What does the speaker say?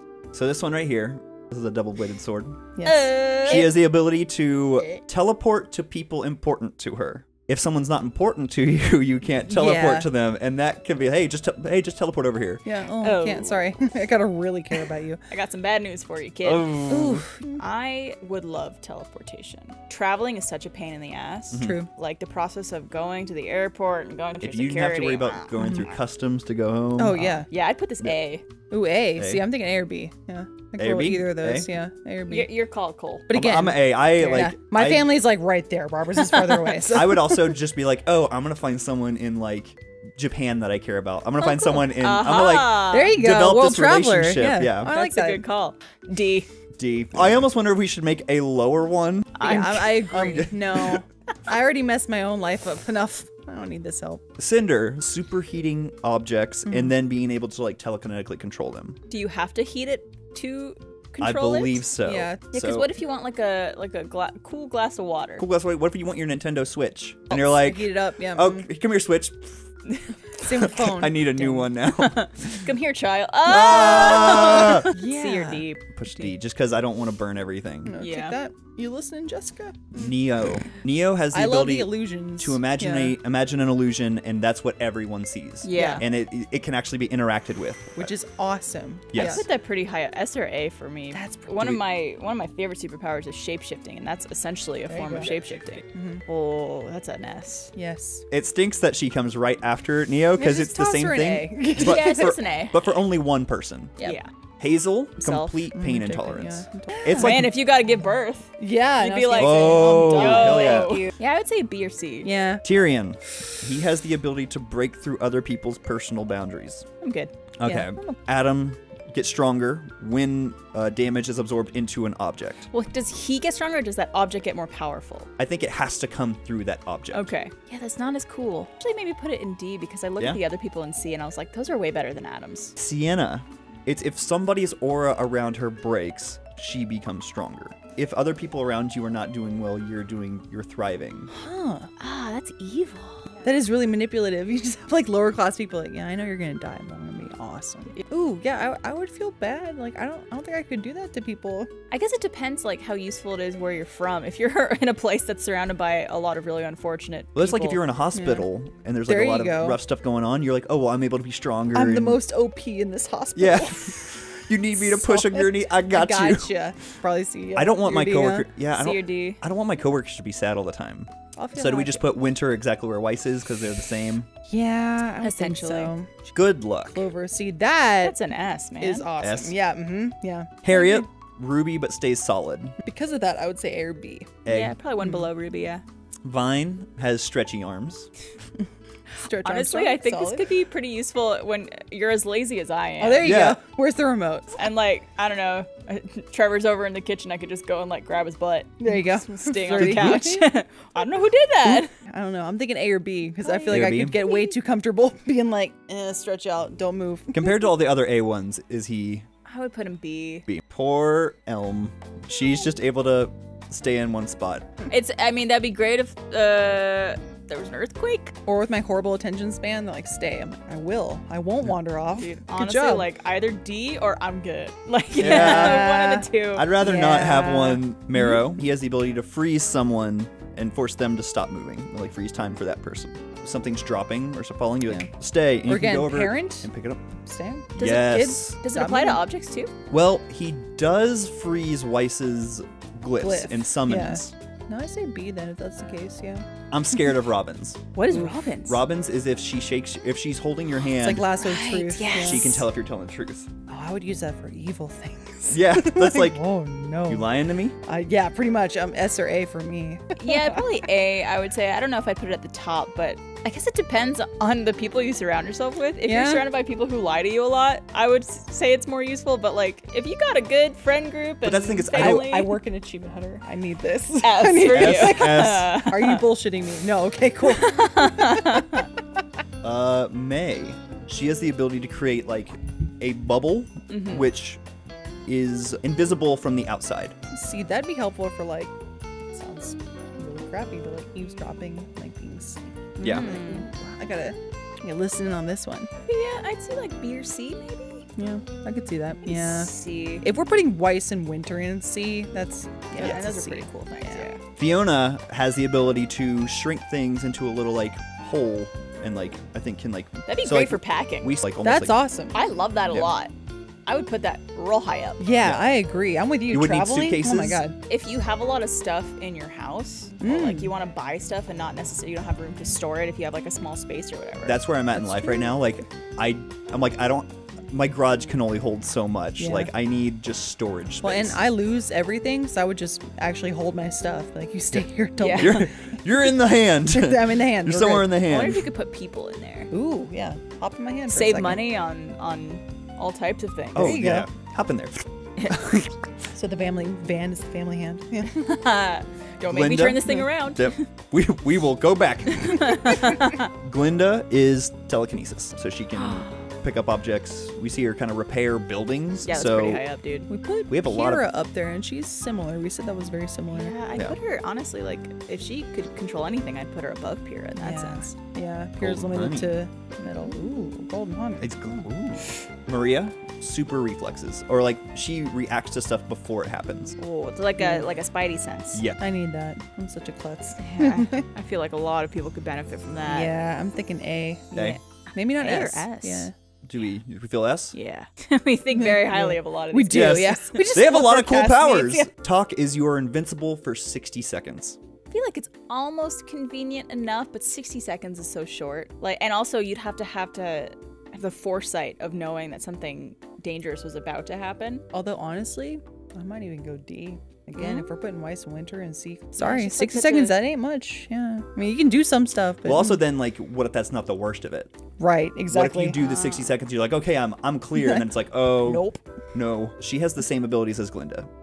So this one right here, this is a double-bladed sword. Yes. Uh, she has the ability to eh. teleport to people important to her. If someone's not important to you, you can't teleport Yeah. to them, and that can be, hey, just te- hey, just teleport over here. yeah, oh, I Oh. can't. Sorry. I gotta really care about you. I got some bad news for you, kid. Oh, I would love teleportation. Traveling is such a pain in the ass. Mm-hmm. True. Like the process of going to the airport and going to if you didn't have to worry about going through customs to go home, Oh, uh, yeah. Yeah, I'd put this A. Ooh, A. A. See, I'm thinking A or B. Yeah. I A can or B? either of those. A? Yeah. A or B. You're, you're called Cole. but I'm, again, I'm a A. I yeah. like my I- family's like right there. Barbara's is farther away. So. I would also just be like, oh, I'm gonna find someone in like Japan that I care about. I'm gonna find someone in. I'm gonna like there you go. develop World this traveler. relationship, Yeah. yeah. I That's like a good call. D. D. I almost wonder if we should make a lower one. Yeah, I, I agree. no, I already messed my own life up enough. I don't need this help. Cinder, superheating objects Mm-hmm. and then being able to like telekinetically control them. Do you have to heat it to I control it? believe so. Yeah. Yeah, because So- what if you want like a like a gla- cool glass of water? Cool. That's what. What if you want your Nintendo Switch and you're like, Heat it up. Yeah. oh, mm. come here, Switch. Same phone. I need a new one now. Come here, child. Ah! Ah! C or D. Push D, just because I don't want to burn everything. No, Yeah. Take that. You listening, Jessica? Neo. Neo has the I ability the illusions. to imagine Yeah. a, imagine an illusion, and that's what everyone sees. Yeah. And it it can actually be interacted with. which is awesome. Yes. I put that pretty high. S or A for me. That's pretty- one of my one of my favorite superpowers is shapeshifting, and that's essentially a There form of go. shapeshifting. Oh, that's an S. Yes. It stinks that she comes right after Neo because it's the same thing. But Yes, for, it's an A. But for only one person. Yep. Yeah. Hazel, Self. complete pain Mm, intolerance. yeah. It's like Man, if you gotta give birth, Yeah. you'd no, be like, gonna Oh, I'm done. hell yeah. Yeah, I would say B or C. Yeah. Tyrian. He has the ability to break through other people's personal boundaries. I'm good. Okay. Yeah. Adam gets stronger when uh, damage is absorbed into an object. Well, does he get stronger or does that object get more powerful? I think it has to come through that object. Okay. Yeah, that's not as cool. Actually, maybe put it in D because I looked Yeah. at the other people in C and I was like, those are way better than Adam's. Sienna. It's if somebody's aura around her breaks, she becomes stronger. If other people around you are not doing well, you're doing you're thriving. Huh. Ah, that's evil. That is really manipulative. You just have like lower class people like, yeah, I know you're gonna die, but I'm gonna be awesome. Ooh, yeah, I, I would feel bad. Like I don't I don't think I could do that to people. I guess it depends like how useful it is where you're from. If you're in a place that's surrounded by a lot of really unfortunate Well, it's like if you're in a hospital and there's like There a lot of go. rough stuff going on, you're like, oh well, I'm able to be stronger. I'm the most OP in this hospital. Yeah. you need me to push a gurney? I got, you. gotcha. Probably see. You. I don't want my Your D, huh? coworker. Yeah, I don't. D. I don't want my coworkers to be sad all the time. I'll So do we just it. put winter exactly where Weiss is because they're the same? Yeah, I would Essentially. think so. Good luck. Clover. See, that That's an S, man. is awesome. S. Yeah, mm-hmm. Yeah. Harriet, Ruby, but stays solid. Because of that, I would say A or B. Egg. Yeah, probably one below Ruby. Yeah. Vine has stretchy arms. Stretch Honestly, Armstrong, I think solid. this could be pretty useful when you're as lazy as I am. Oh, there you Yeah. go. Where's the remote? And like, I don't know, Trevor's over in the kitchen. I could just go and like grab his butt, There you go. staying on the couch. I don't know who did that. I don't know. I'm thinking A or B because I feel like or I B? could get way too comfortable being like, eh, stretch out, don't move. Compared to all the other A ones, is he I would put him B. B? Poor Elm. She's just able to stay in one spot. It's. I mean, that'd be great if uh, there was an earthquake. Or with my horrible attention span, they're like, stay. I'm like, I will. I won't wander off. Dude, Good honestly, job. like either D or I'm good. Like, Yeah. one of the two. I'd rather not have one Marrow. Mm-hmm. He has the ability to freeze someone and force them to stop moving, like freeze time for that person. If something's dropping or so falling, you like stay, and Or you can again, go over parent? and pick it up. stay. Does yes. It, kids, does it Stop apply to objects too? Well, he does freeze Weiss's glyphs Glyph, and summons. No, I say B then if that's the case. Yeah. I'm scared of Robyn's. What is Robyn's? Robyn's is if she shakes, if she's holding your hand, It's like lasso of Right, truth. yes. she can tell if you're telling the truth. Oh, I would use that for evil things. Yeah, that's like, oh no. you lying to me? Uh, yeah, pretty much. Um, S or A for me. yeah, probably A. I would say. I don't know if I'd put it at the top, but I guess it depends on the people you surround yourself with. If Yeah. you're surrounded by people who lie to you a lot, I would say it's more useful. But like, if you got a good friend group, and that's the thing is, I I, don't- I work in Achievement Hunter. I need this. S I need for you. S, S. Are you bullshitting me? No. Okay. Cool. Uh, May. She has the ability to create like a bubble, Mm-hmm. which is invisible from the outside. See, that'd be helpful for like. Sounds really crappy, but like eavesdropping, like being sneaky. Yeah. Mm. I gotta, I gotta listen in on this one. yeah, I'd say like B or C maybe. Yeah, I could see that. Yeah. C. If we're putting Weiss and Winter in C, that's yeah, Yeah, that's a those are C. pretty cool things. Yeah. Fiona has the ability to shrink things into a little like hole, and like I think can like. That'd be so, great like, for packing. We like almost That's like, awesome. I love that a Yeah. lot. I would put that real high up. Yeah, Yeah. I agree. I'm with you. You would need Traveling. Oh my god. If you have a lot of stuff in your house, or Mm. like you want to buy stuff and not necessarily you don't have room to store it if you have like a small space or whatever. That's where I'm at in life right now. Like I, I'm like I don't. My garage can only hold so much. Yeah. Like I need just storage space. Well, and I lose everything, so I would just actually hold my stuff. Like you stay here. Don't Yeah. you're you're in the hand. I'm in the hand. You're We're somewhere good. in the hand. I wonder if you could put people in there. Ooh, yeah. Hop in my hand. For a Save money on on all types of things. Oh There you go. yeah, hop in there. So the family van is the family hand. Yeah. Don't make me turn this thing around. Yep. We we will go back. Glynda is telekinesis, so she can pick up objects. We see her kind of repair buildings. Yeah, that's so pretty high up, dude. We put We have a lot of- up there, and she's similar. We said that was very similar. Yeah, I'd Yeah. put her honestly like if she could control anything, I'd put her above Pyrrha in that Yeah. sense. Yeah, Kira's Golden limited to metal. Ooh, golden honey. it's gl- ooh. Maria, super reflexes, or like she reacts to stuff before it happens. Oh, it's like a like a spidey sense. Yeah. I need that. I'm such a klutz. Yeah, I feel like a lot of people could benefit from that. yeah, I'm thinking A. Okay. Maybe not A or S. S? Yeah. Do we do we feel S? Yeah. we think very highly of a lot of these. We these do, Yes. yeah. We just they have a lot of cool castmates, powers. yeah. Tock is you are invincible for 60 seconds. I feel like it's almost convenient enough, but 60 seconds is so short. Like, and also you'd have to have to have the foresight of knowing that something dangerous was about to happen. Although honestly, I might even go D. Again, if we're mm. putting Weiss and Winter and C. she's Sorry, like 60 such seconds, a- that ain't much. Yeah. I mean, you can do some stuff, but. Well, also mm. then like, what if that's not the worst of it? Right, Exactly. What if you do the 60 seconds? You're like, okay, I'm I'm clear, and then it's like, oh, Nope. no. She has the same abilities as Glynda.